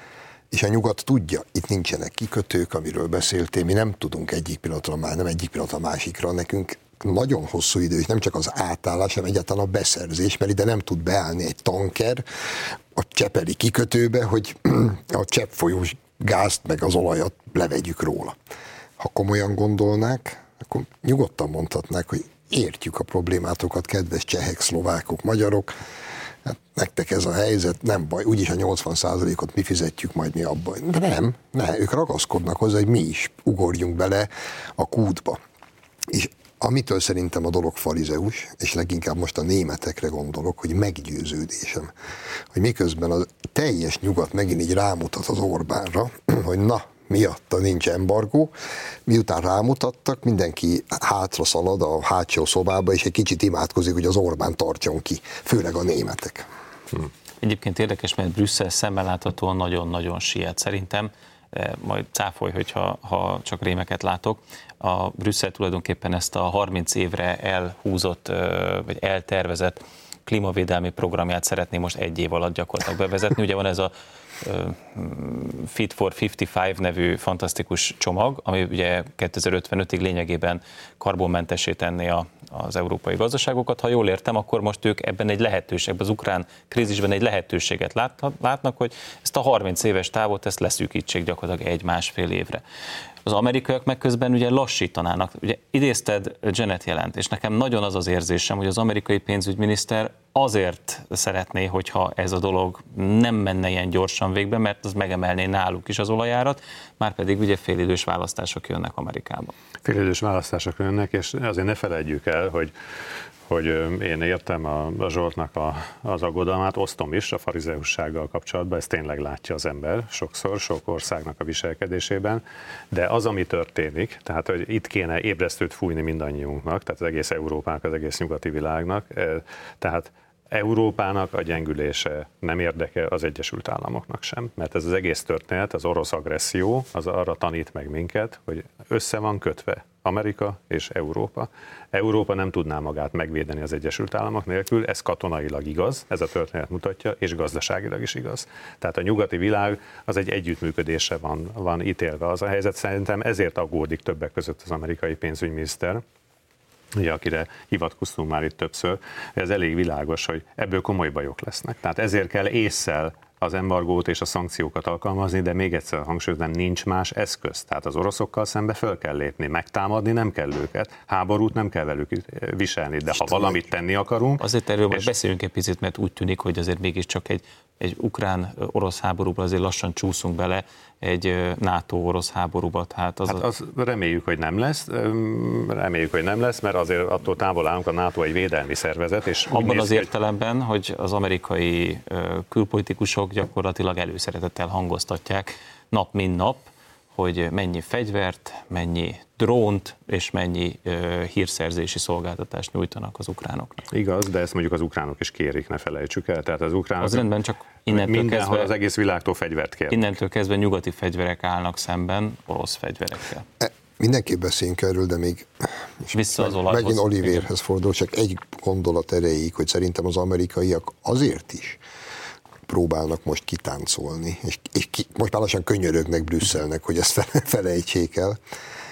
És a nyugat tudja, itt nincsenek kikötők, amiről beszéltél, mi nem tudunk egyik pillanatra már, nem egyik pillanatra másikra, nekünk nagyon hosszú idő, és nem csak az átállás, hanem egyáltalán a beszerzés, mert ide nem tud beállni egy tanker a Csepeli kikötőbe, hogy a cseppfolyós gázt meg az olajat levegyük róla. Ha komolyan gondolnák, akkor nyugodtan mondhatnák, hogy értjük a problémátokat, kedves csehek, szlovákok, magyarok, hát nektek ez a helyzet, nem baj, úgyis a 80%-ot mi fizetjük, majd mi abban. De nem, ne, ők ragaszkodnak hozzá, hogy mi is ugorjunk bele a kútba. És amitől szerintem a dolog farizeus, és leginkább most a németekre gondolok, hogy meggyőződésem, hogy miközben a teljes nyugat megint így rámutat az Orbánra, hogy na, miatta nincs embargó. Miután rámutattak, mindenki hátra szalad a hátsó szobába, és egy kicsit imádkozik, hogy az Orbán tartson ki, főleg a németek. Hm. Egyébként érdekes, mert Brüsszel szemmel láthatóan nagyon-nagyon siet. Szerintem majd cáfolj, hogyha ha csak rémeket látok. A Brüsszel tulajdonképpen ezt a 30 évre elhúzott, vagy eltervezett klímavédelmi programját szeretné most egy év alatt gyakorlatilag bevezetni. Ugye van ez a Fit for 55 nevű fantasztikus csomag, ami ugye 2055-ig lényegében karbonmentesé tenni a, az európai gazdaságokat. Ha jól értem, akkor most ők ebben egy lehetőség, az ukrán krízisben egy lehetőséget látnak, hogy ezt a 30 éves távot ezt leszűkítsék gyakorlatilag egy-másfél évre. Az amerikaiak meg közben ugye lassítanának. Ugye idézted Janet jelent, és nekem nagyon az az érzésem, hogy az amerikai pénzügyminiszter azért szeretné, hogyha ez a dolog nem menne ilyen gyorsan végbe, mert az megemelné náluk is az olajárat, már pedig ugye félidős választások jönnek Amerikába. Félidős választások jönnek, és azért ne felejtjük el, hogy hogy én értem a, a Zsoltnak a, az aggodalmát, osztom is a farizeussággal kapcsolatban, ezt tényleg látja az ember sokszor, sok országnak a viselkedésében, de az, ami történik, tehát hogy itt kéne ébresztőt fújni mindannyiunknak, tehát az egész Európának, az egész nyugati világnak, tehát Európának a gyengülése nem érdeke az Egyesült Államoknak sem, mert ez az egész történet, az orosz agresszió, az arra tanít meg minket, hogy össze van kötve Amerika és Európa. Európa nem tudná magát megvédeni az Egyesült Államok nélkül, ez katonailag igaz, ez a történet mutatja, és gazdaságilag is igaz. Tehát a nyugati világ az egy együttműködése van, van ítélve. Az a helyzet szerintem ezért aggódik többek között az amerikai pénzügyminiszter, ugye, akire hivatkoztunk már itt többször, ez elég világos, hogy ebből komoly bajok lesznek. Tehát ezért kell észszel az embargót és a szankciókat alkalmazni, de még egyszer hangsúlyozom, nincs más eszköz. Tehát az oroszokkal szembe föl kell lépni, megtámadni nem kell őket, háborút nem kell velük viselni, de ha valamit tenni akarunk... Azért erről és... beszéljünk egy picit, mert úgy tűnik, hogy azért mégiscsak egy, egy ukrán-orosz háborúban azért lassan csúszunk bele, egy NATO-orosz háborúba. Hát az, hát az reméljük, hogy nem lesz, reméljük, hogy nem lesz, mert azért attól távol állunk, a NATO egy védelmi szervezet. És Abban az értelemben, hogy az amerikai külpolitikusok gyakorlatilag előszeretettel hangoztatják nap mint nap, hogy mennyi fegyvert, mennyi drónt és mennyi uh, hírszerzési szolgáltatást nyújtanak az ukránoknak. Igaz, de ezt mondjuk az ukránok is kérik, ne felejtsük el. Tehát az ukránok... Az rendben, csak innentől kezdve... az egész világtól fegyvert kér. Innentől kezdve nyugati fegyverek állnak szemben orosz fegyverekkel. E, mindenképp beszéljünk erről, de még Vissza az olajhoz. megint Olivérhez fordul, csak egy gondolat erejéig, hogy szerintem az amerikaiak azért is próbálnak most kitáncolni, és, és ki, most már lassan könyörögnek Brüsszelnek, hogy ezt felejtsék el,